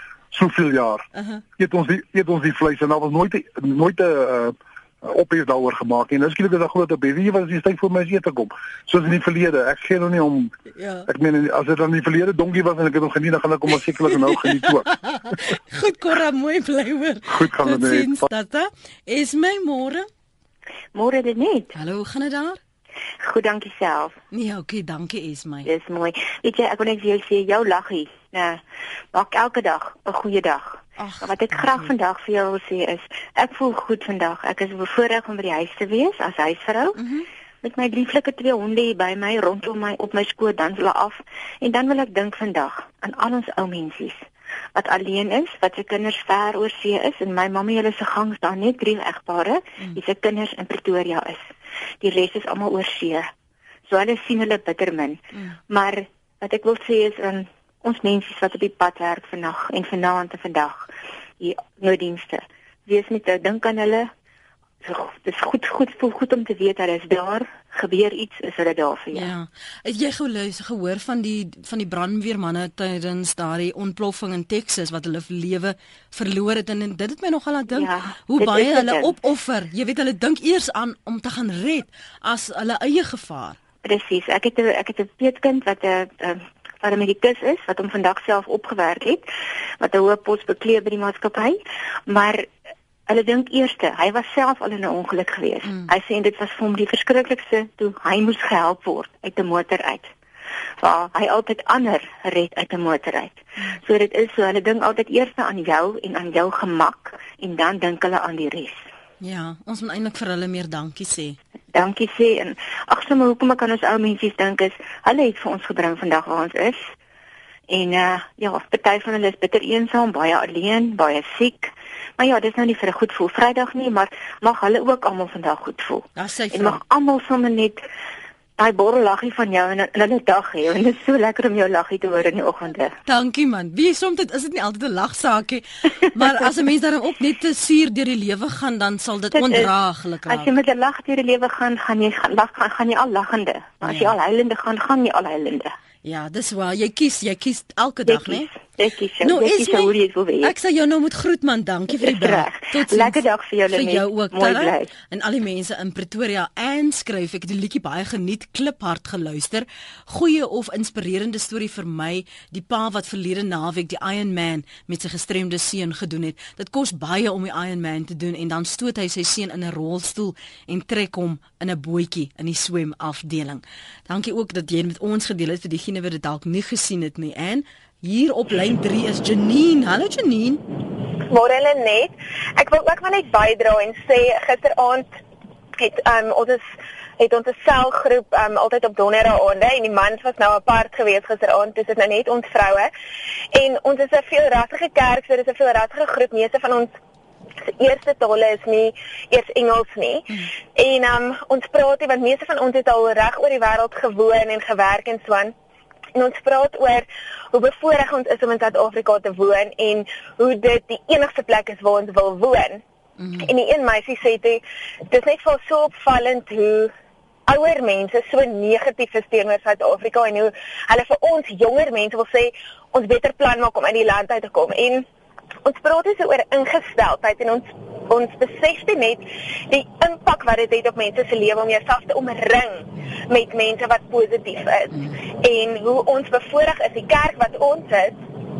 soveel jaar. Uh -huh. Eet ons die eet ons die vleis en daar was nooit nooit 'n uh, ophef daaroor gemaak nie. Nou skielik is daar groot op wie was die tyd vir my te kom. Soos in die verlede. Ek gee nou nie om Ja. Ek meen as dit dan in die verlede donkie was en ek het hom geniet, dan gaan ek hom sekerlik nou geniet ook. Goed Koran, mooi bly hoor. Goed gaan dit net. Tata. Is my môre? Môre dit net. Hallo, gaan dit daar? Goed, dankie self. Nee, okay, dankie is my. Dis mooi. Weet jy, ek wil net vir jou sê jou laggie, nee, maak elke dag 'n goeie dag. Ag, Wat ek graag vandag vir jou wil sê is, ek voel goed vandag. Ek is bevoorreg om by die huis te wees as huisvrou. Mm -hmm. Met my lieflike twee honde hier by my rondom my op my skoot dan hulle af. En dan wil ek dink vandag aan al ons ou mensies wat alleen is, wat se kinders ver oor see is en my mamma hulle se gang staan net drie egpare, mm. wie se kinders in Pretoria is. Die res is almal oor see. So hulle sien hulle bitter min. Mm. Maar wat ek wil sê is aan ons mensies wat op die pad werk vannag en vanaand en vandag die nooddienste. Wees met jou dink aan hulle. Dit is goed goed voel goed om te weet hulle is daar. Gebeur iets is hulle daar vir jou. Ja. Het jy geluister gehoor van die van die brandweermanne tydens daardie ontploffing in Texas wat hulle lewe verloor het en, en dit het my nogal laat dink Ja, hoe baie hulle dit. opoffer. Jy weet hulle dink eers aan om te gaan red as hulle eie gevaar. Presies. Ek het 'n ek het 'n peetkind wat 'n 'n paramedikus is wat hom vandag self opgewerk het wat 'n hoë pos beklee by die maatskappy. Maar hulle dink eerste, hy was self al in 'n ongeluk gewees. Mm. Hy sê dit was vir hom die verskriklikste toe hy moes gehelp word uit 'n motor uit. Waar hy altyd ander red uit 'n motor uit. Mm. So dit is so, hulle dink altyd eers aan jou en aan jou gemak en dan dink hulle aan die res. Ja, ons moet eintlik vir hulle meer dankie sê. dankie sê en ag sommer hoekom ek aan ons ou mensies dink is hulle het vir ons gebring vandag waar ons is. En uh ja, party van hulle is bitter eensaam, baie alleen, baie siek. Maar ja, dis nou nie vir 'n goed voel Vrydag nie, maar mag hulle ook almal vandag goed voel. Sy En mag almal sommer net daai borrel laggie van jou in in 'n dag hê en dit is so lekker om jou laggie te hoor in die oggende. Dankie man. Wie soms dit is dit nie altyd 'n lagsaakie, maar as 'n mens daarom ook net te suur deur die lewe gaan, dan sal dit ondraaglik raak. As jy met 'n lag deur die lewe gaan, gaan jy lag gaan, gaan jy al lagende. Maar as ja. jy al huilende gaan, gaan jy al huilende. Ja, dis waar. Jy kies, jy kies elke dag, né? Ek kies. Nou, ek kies jou hoe jy wil wees. Ek sê jou nou moet groet man. Dankie vir die bel. Tot lekker dag vir jou Lenet. Vir jou ook. Mooi bly. En al die mense in Pretoria en skryf ek die liedjie baie geniet, kliphard geluister. Goeie of inspirerende storie vir my, die pa wat verlede naweek die Iron Man met sy gestremde seun gedoen het. Dit kos baie om die Iron Man te doen en dan stoot hy sy seun in 'n rolstoel en trek hom in 'n bootjie in die swemafdeling. Dankie ook dat jy met ons gedeel het vir diegene wat dit dalk nie gesien het nie. En Hier op lyn 3 is Janine. Hallo Janine. Môre hulle net. Ek wil ook maar net bydra en sê gisteraand het um, ons is het ons 'n selgroep um, altyd op donderdaande en die mans was nou apart gewees gisteraand. Dis nou net ons vroue. En ons is 'n veelrassige kerk, so dis 'n veelrassige groep. Meeste van ons se eerste tale is nie eers Engels nie. Hmm. En um, ons praat nie want meeste van ons het al reg oor die wêreld gewoon en gewerk en so aan. En ons praat oor hoe bevoorreg ons is om in Suid-Afrika te woon en hoe dit die enigste plek is waar ons wil woon. Mm -hmm. En die een meisie sê dit dis net vir so opvallend hoe ouer mense so negatief is teenoor Suid-Afrika en hoe hulle vir ons jonger mense wil sê ons beter plan maak om uit die land uit te kom. En ons praat hier oor ingesteldheid en ons ons besef net die impak wat dit het op mense se lewe om jouself te omring met mense wat positief is. En hoe ons bevoorreg is die kerk wat ons is